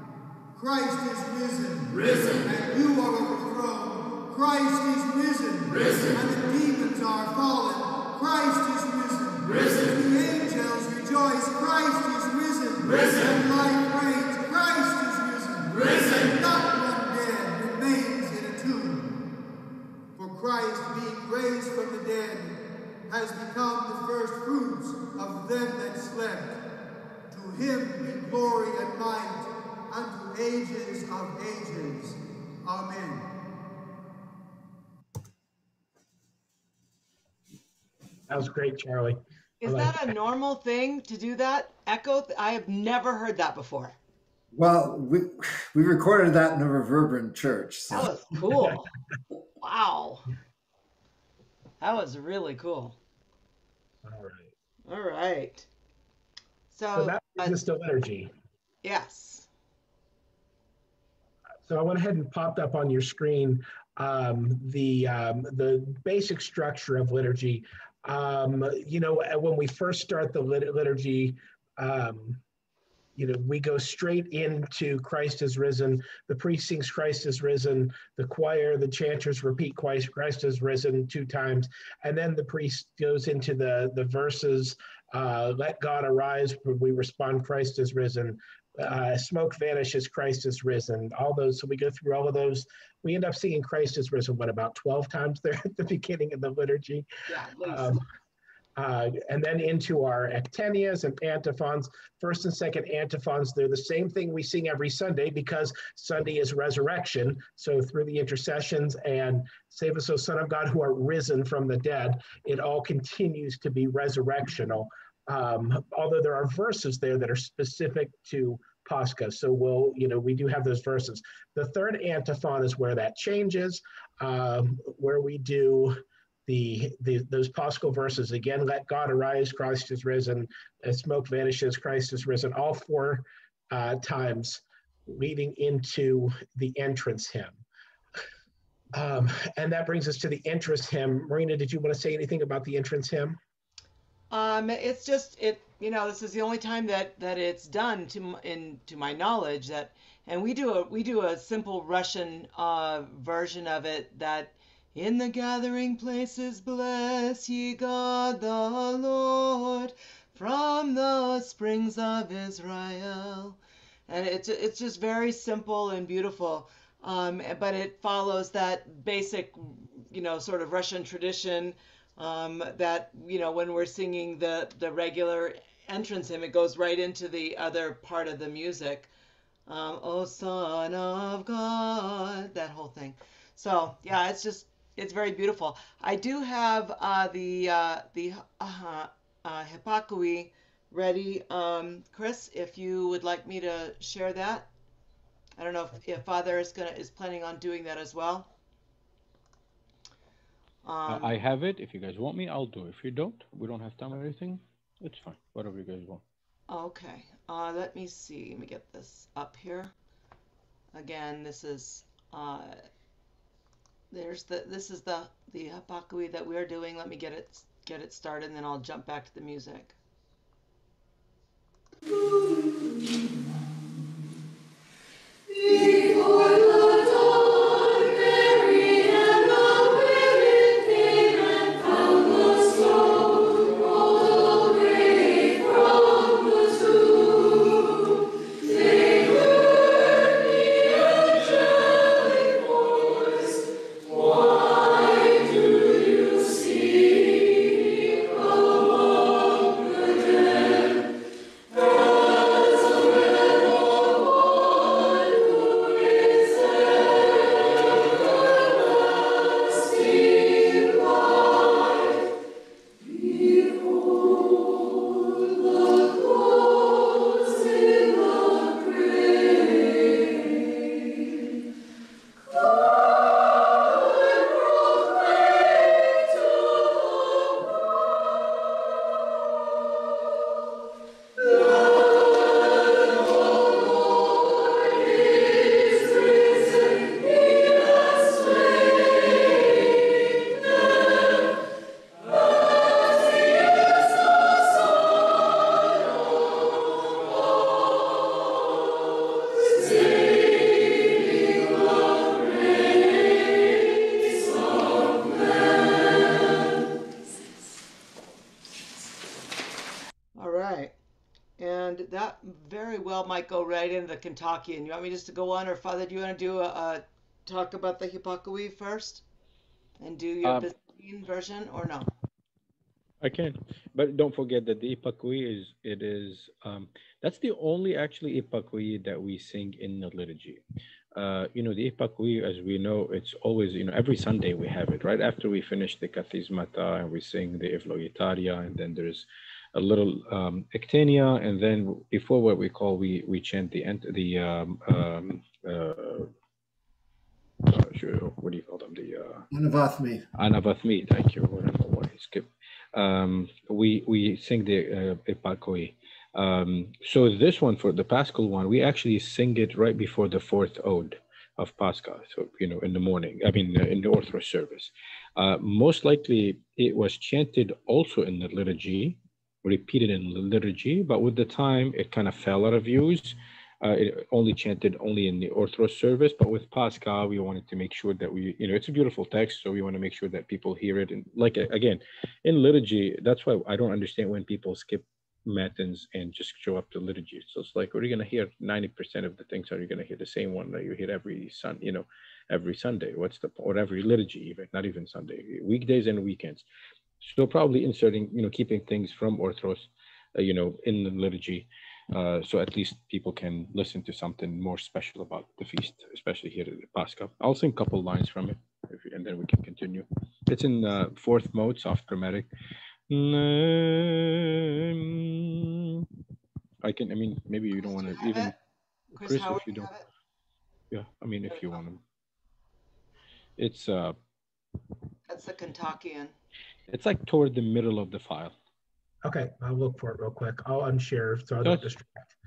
Christ is risen. Risen. And you are overthrown. Christ is risen. Risen. And the demons are fallen. Christ is risen. Risen. And the angels rejoice. Christ is risen. Risen. And life reigns. Christ is risen. Risen. Not one dead remains in a tomb. For Christ, being raised from the dead, has become the first fruits of them that slept. To him be glory and might ages of ages. Amen. That was great, Charlie. Is like that a normal thing to do that? Echo? I have never heard that before. Well, we we recorded that in a reverberant church. That was cool. wow. That was really cool. All right. All right. So So, that uh, brings us liturgy. yes. So I went ahead and popped up on your screen um, the um, the basic structure of liturgy. Um, you know, when we first start the lit- liturgy, um, you know, we go straight into Christ is risen. The priest sings Christ is risen. The choir, the chanters repeat Christ, Christ is risen two times, and then the priest goes into the the verses. Uh, Let God arise. We respond, Christ is risen uh, smoke vanishes, Christ is risen. All those, so we go through all of those. We end up seeing Christ is risen, what, about 12 times there at the beginning of the liturgy? Yeah. Um, uh, and then into our ektenias and antiphons. First and second antiphons, they're the same thing we sing every Sunday because Sunday is resurrection. So through the intercessions and save us, O Son of God, who are risen from the dead, it all continues to be resurrectional. Um, although there are verses there that are specific to Pascha. So we'll, you know, we do have those verses. The third antiphon is where that changes, um, where we do the, the those Paschal verses again. Let God arise, Christ is risen. As smoke vanishes, Christ is risen. All four uh, times leading into the entrance hymn. Um, and that brings us to the entrance hymn. Marina, did you want to say anything about the entrance hymn? Um, it's just it. You know, this is the only time that that it's done to in to my knowledge that, and we do a we do a simple Russian uh, version of it that. In the gathering places, bless ye God the Lord from the springs of Israel. And it's it's just very simple and beautiful. Um, but it follows that basic, you know, sort of Russian tradition um, that you know when we're singing the the regular entrance hymn, it goes right into the other part of the music. Um, oh Son of God, that whole thing. So yeah, it's just it's very beautiful. I do have uh, the uh, the uh, uh, ready, um, Chris. If you would like me to share that, I don't know if, if Father is gonna is planning on doing that as well. Uh, Um, I have it. If you guys want me, I'll do it. If you don't, we don't have time or anything. It's fine. Whatever you guys want. Okay, uh, let me see. Let me get this up here. Again, this is uh, there's the this is the the Hypakoe that we're doing. Let me get it get it started, and then I'll jump back to the music. Before And you want me just to go on, or Father, do you want to do a, a talk about the Hypakoe first, and do your Um, Byzantine version, or no? I can, but don't forget that the Ipakui is it is um, that's the only actually Ipakui that we sing in the liturgy. Uh, you know, the Ipakui, as we know, it's always you know every Sunday we have it right after we finish the Kathismata and we sing the Evlogitaria, and then there's a little um, Ektenia, and then before what we call we we chant the ent- the um, um, uh, uh, what do you call them the uh, Anavathmi. Anavathmi, thank you. I don't I skipped. Um, we we sing the uh, Epakoi. Um, so this one for the Paschal one, we actually sing it right before the fourth ode of Pascha. So you know, in the morning. I mean, in the Orthros service. Uh, most likely, it was chanted also in the liturgy, repeated in liturgy, but with the time, it kind of fell out of use. Uh, it only chanted only in the Orthros service, but with Pascha, we wanted to make sure that we, you know, it's a beautiful text, so we want to make sure that people hear it. And like again, in liturgy, that's why I don't understand when people skip matins and just show up to liturgy. So it's like, what are you going to hear? Ninety percent of the things are you going to hear the same one that you hear every sun, you know, every Sunday. What's the or every liturgy even, not even Sunday, weekdays and weekends. So probably inserting, you know, keeping things from orthros, uh, you know, in the liturgy. Uh, so at least people can listen to something more special about the feast, especially here at the Pascha. I'll sing a couple lines from it, if, and then we can continue. It's in uh, fourth mode, soft chromatic. I can. I mean, maybe you don't want to even. Chris, Chris, if you you don't. Yeah, I mean, if you want to. It's uh, That's the Kontakion. It's like toward the middle of the file. Okay, I'll look for it real quick. I'll unshare so I don't distract.